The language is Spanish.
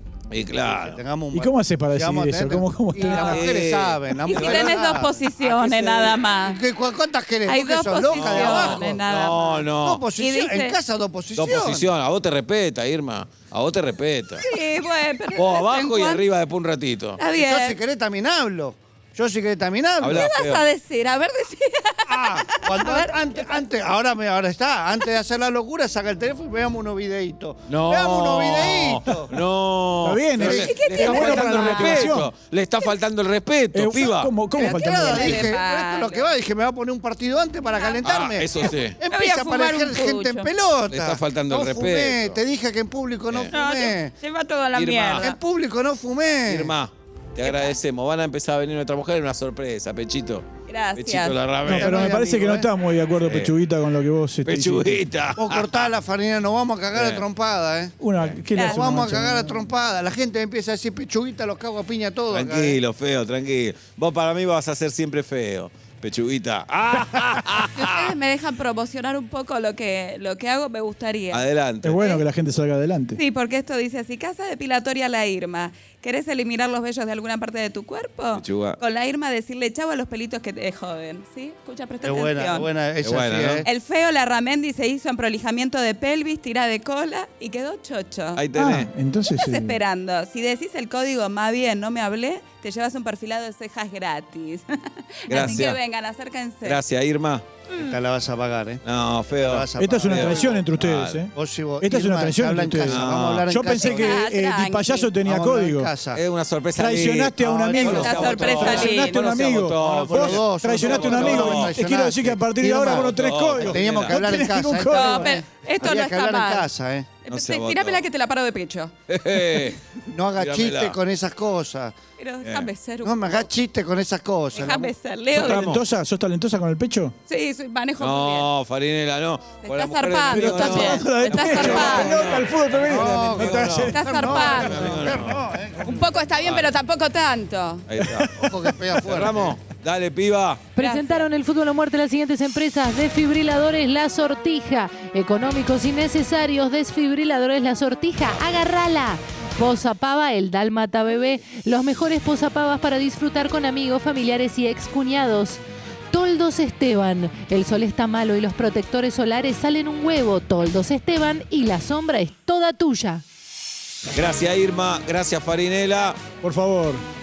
Y Que claro. tengamos un ¿Y varón. cómo haces para Si decidir vamos a eso? tener- ¿Cómo- cómo Y te- las mujeres Eh. saben. las Y si mujeres tenés dos saben. posiciones nada más. ¿Qué- cu- ¿Cuántas querés? Hay ¿Vos que dos sos loca de abajo? posiciones nada No, Dos más. no. posiciones. Y dice- en casa dos posiciones. Dos posiciones. A vos te respeta, Irma. A vos te respeta. Sí, bueno, pero de Vos vez en abajo y cuando- arriba después un ratito. Está Yo si bien. querés también hablo. Yo si querés también hablo. Habla. ¿Qué vas a decir? A ver, decí. Ah, cuando antes, antes, ahora, me- ahora está, antes de hacer la locura, saca el teléfono y veamos unos videitos. No. Veamos unos videitos. No. Está bien, No, es- le, ¿Y qué le tiene está que ver faltando con el la respeto. relación? Le está faltando el Eh, respeto, piba. ¿Cómo, cómo En faltando entrada el respeto? dije, pero esto es lo que va, dije, me va a poner un partido antes para calentarme. Ah, eso sí. Me voy a Empieza a fumar aparecer un gente en pucho. pelota. Le está faltando el No fumé, respeto. Eh. Te dije que en público no Bien. No, fumé. lle- lleva toda la Irma. En mierda. público no fumé. Irma, te agradecemos. Van a empezar a venir nuestras mujeres una sorpresa, Pechito. Gracias. Pechito la No, rabia. pero Muy me parece amigo, que no eh. está muy de acuerdo Sí. Pechuguita con lo que vos este, hiciste. Pechudita. Vos cortá la farina, nos vamos a cagar Bien. a trompada, ¿eh? Una, ¿qué le Nos Nos hace una vamos a mancha? cagar a trompada. La gente empieza a decir pechuguita, los cago a piña todo. acá, ¿eh? Tranquilo, feo, tranquilo. Vos para mí vas a ser siempre feo. Pechuguita. ¡Ah! Si ustedes me dejan promocionar un poco lo que, lo que hago, me gustaría. Adelante. Es bueno que la gente salga adelante. Sí, porque esto dice así, casa depilatoria La Irma. ¿Querés eliminar los vellos de alguna parte de tu cuerpo? Lechuga. Con La Irma decirle chau a los pelitos que te joden, ¿sí? Escucha, presta Es atención. buena, es buena, Es esa buena, sí, ¿no? ¿eh? El feo Larramendi se hizo en prolijamiento de pelvis, tira de cola y quedó chocho. Ahí Ah, tenés. ¿Qué entonces. estás eh, esperando? Si decís el código más bien, no me hablé, Ah. te llevas un perfilado de cejas gratis. Así que Gracias. vengan, acérquense. Gracias, Irma. Esta la vas a pagar, ¿eh? No, La feo. vas a Esta es una pagar. traición entre ustedes, Claro. ¿eh? Vos y vos. Esta es una Irma, traición habla en entre casa. ustedes. Vamos a hablar en Yo casa. pensé que Ah, eh, mi tranqui. payaso tenía Vamos a hablar en código. casa. Es una sorpresa. ¿eh? Traicionaste a un No, amigo. no La sorpresa Traicionaste a un linda. amigo. No, por los Vos dos, traicionaste a un no, amigo. no, Te quiero decir que a partir de Irma, ahora bueno, tres no, códigos. Teníamos que hablar en tenés casa. ningún ¿eh? código. No, pero esto Había no que está hablar en mal. casa, ¿eh? No se Te- votó. tíramela que te la paro de pecho. No hagas chistes con esas cosas. ¿Eh? Pero déjame ser un No me hagas chistes con esas cosas. la Déjame mu- ser, ¿Sos Leo. talentosa? ¿Sos talentosa con el pecho? Sí, soy- manejo muy bien. No, Farinela, no. Te Con las estás mujeres zarpando del amigo, no. también. Te estás zarpando. Pelota, el fútbol femenino. No, No te no, hagas- Estás zarpando. No, ¿eh? Un poco está bien, pero tampoco tanto. Ahí está. Ojo que pega fuerte. Cerramos. Dale, piba. Presentaron el fútbol a muerte las siguientes empresas: desfibriladores La Sortija, económicos y necesarios, desfibriladores La Sortija, agarrala. Posapava, el Dálmata Bebé, los mejores posapavas para disfrutar con amigos, familiares y excuñados. Toldos Esteban, el sol está malo y los protectores solares salen un huevo. Toldos Esteban y la sombra es toda tuya. Gracias, Irma. Gracias, Farinela. Por favor.